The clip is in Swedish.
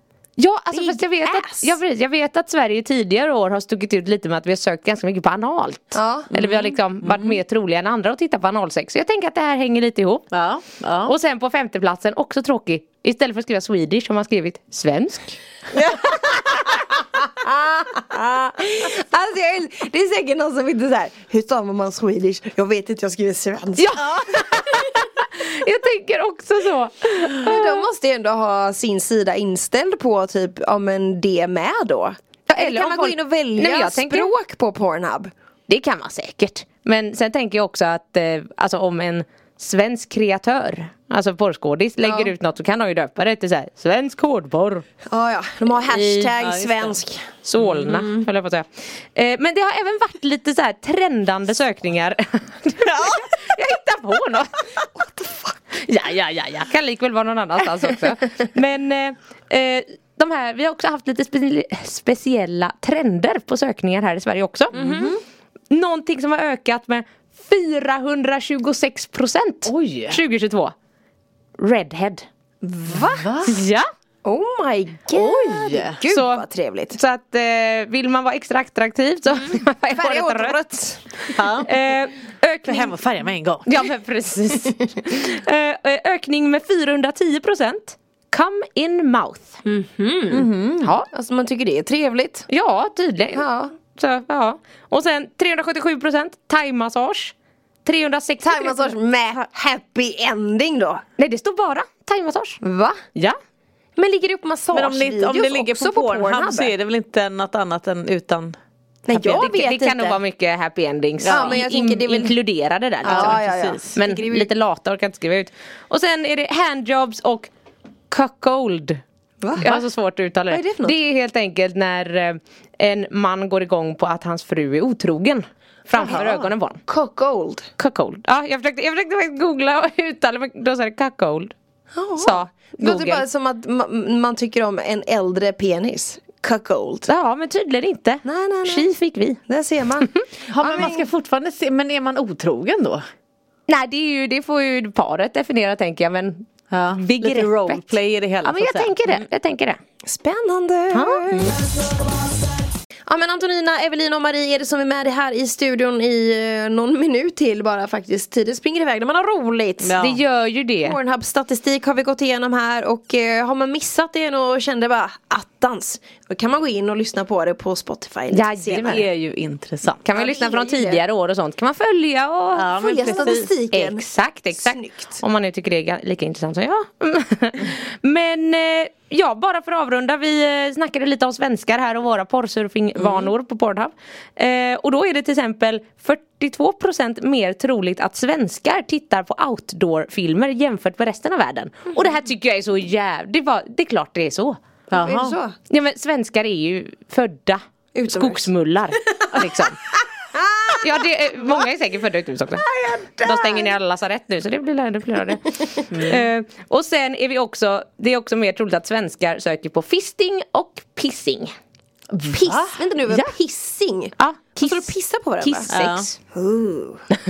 Ja, alltså Big fast jag vet, ass. att, jag, vet- jag vet att Sverige tidigare år har stuckit ut lite med att vi har sökt ganska mycket på analt. Ja. Eller vi har liksom varit mer troliga än andra att titta på analsex. Så jag tänker att det här hänger lite ihop. Ja, ja. Och sen på femteplatsen, också tråkig. Istället för att skriva Swedish har man skrivit svensk. Alltså jag, äl- det är säkert någon som inte såhär Hur stavar man Swedish? Jag vet inte, jag skriver svenska Ja! jag tänker också så. Men de måste ju ändå ha sin sida inställd på typ, ja men det med då. Ja, eller, eller kan om man folk- gå in och välja Nej, men jag tänker- språk på Pornhub? Det kan man säkert. Men sen tänker jag också att eh, alltså om en svensk kreatör, alltså porrskådis, lägger ut något så kan de ju döpa det till så här, svensk hårdporr. Ja, ja, de har hashtag ja, just det. svensk. Solna, höll jag på att säga. Eh, men det har även varit lite så här trendande sökningar. jag hittar på något. What the fuck? Ja, ja, ja, ja. Kan likväl vara någon annanstans också. Men eh, eh, de här, vi har också haft lite spe speciella trender på sökningar här i Sverige också. Någonting som har ökat med 426 procent Oj. 2022. Redhead. Va? Ja. Oh my god! Oj. Gud Så- vad trevligt. Så att eh, vill man vara extra attraktiv så mm. Färga håret åt rött. rött. Eh, För hem och färga med en gång. Ja men precis. Eh, eh, Ökning med 410 procent. Come in mouth. Ja, alltså man tycker det är trevligt. Ja tydligen. Ja. Så, ja. Och sen 377 procent thaimassage. 360 Thaimassage med happy ending då. Nej det står bara thaimassage. Va? Ja. Men ligger det upp Men om det, massagevideos om det ligger också på Pornhub så är det väl inte något annat än utan Nej jag vet det, det inte. kan nog vara mycket happy endings Ja, men jag in- tänker det är väl- inkluderade där. Liksom. Ja, ja, ja. Precis. Men Skriv ut. lite lata orkar inte skriva ut. Och sen är det handjobs och cuckold. Va? Jag har så svårt att uttala det. Vad är det för något? är helt enkelt när eh, en man går igång på att hans fru är otrogen. Framför ögonen på honom. Cuckold. Cuckold. Ja, jag försökte, jag försökte faktiskt googla och uttala men då sa det cuckold. Sa Det låter Google. bara som att man, man tycker om en äldre penis. Cuckold. Ja men tydligen inte. Nej, nej, nej. Tji fick vi. Där ser man. Ja, men man ska fortfarande se, men är man otrogen då? Nej det, är ju, det får ju paret definiera tänker jag men Ja, lite Begreppet. roleplay i det hela Ja men så att jag säga. tänker det, jag tänker det. Spännande! Ja. Ja men Antonina, Evelina och Marie är det som är med här i studion i eh, någon minut till bara faktiskt. Tiden springer iväg när man har roligt. Ja. Det gör ju det. Pornhub statistik har vi gått igenom här och eh, har man missat det och kände bara attans. Då kan man gå in och lyssna på det på Spotify lite Jajamän. senare. Det är ju intressant. Kan man Ja, lyssna det från är ju tidigare år och sånt kan man följa och Ja, men Följa precis. statistiken. Exakt, exakt. Snyggt. Om man nu tycker det är ga- lika intressant som jag. men eh, ja, bara för att avrunda. Vi eh, snackade lite om svenskar här och våra porrsurfingvanor Mm. på Pornhub. Eh, och då är det till exempel 42% mer troligt att svenskar tittar på outdoor-filmer jämfört med resten av världen. Och Mm. det här tycker jag är så jävligt. Det, var- det är klart det är så. Är det så? Ja men svenskar är ju födda Utomhus. skogsmullar liksom. Ja, det är, många är säkert födda utomhus också. De stänger ner alla lasarett nu så det blir ännu fler av det. Mm. Eh, och sen är vi också, det är också mer troligt att svenskar söker på fisting och pissing. Piss, vänta nu, Ja. pissing? Ja, Står och pissar på varandra? Kissex. Ooh.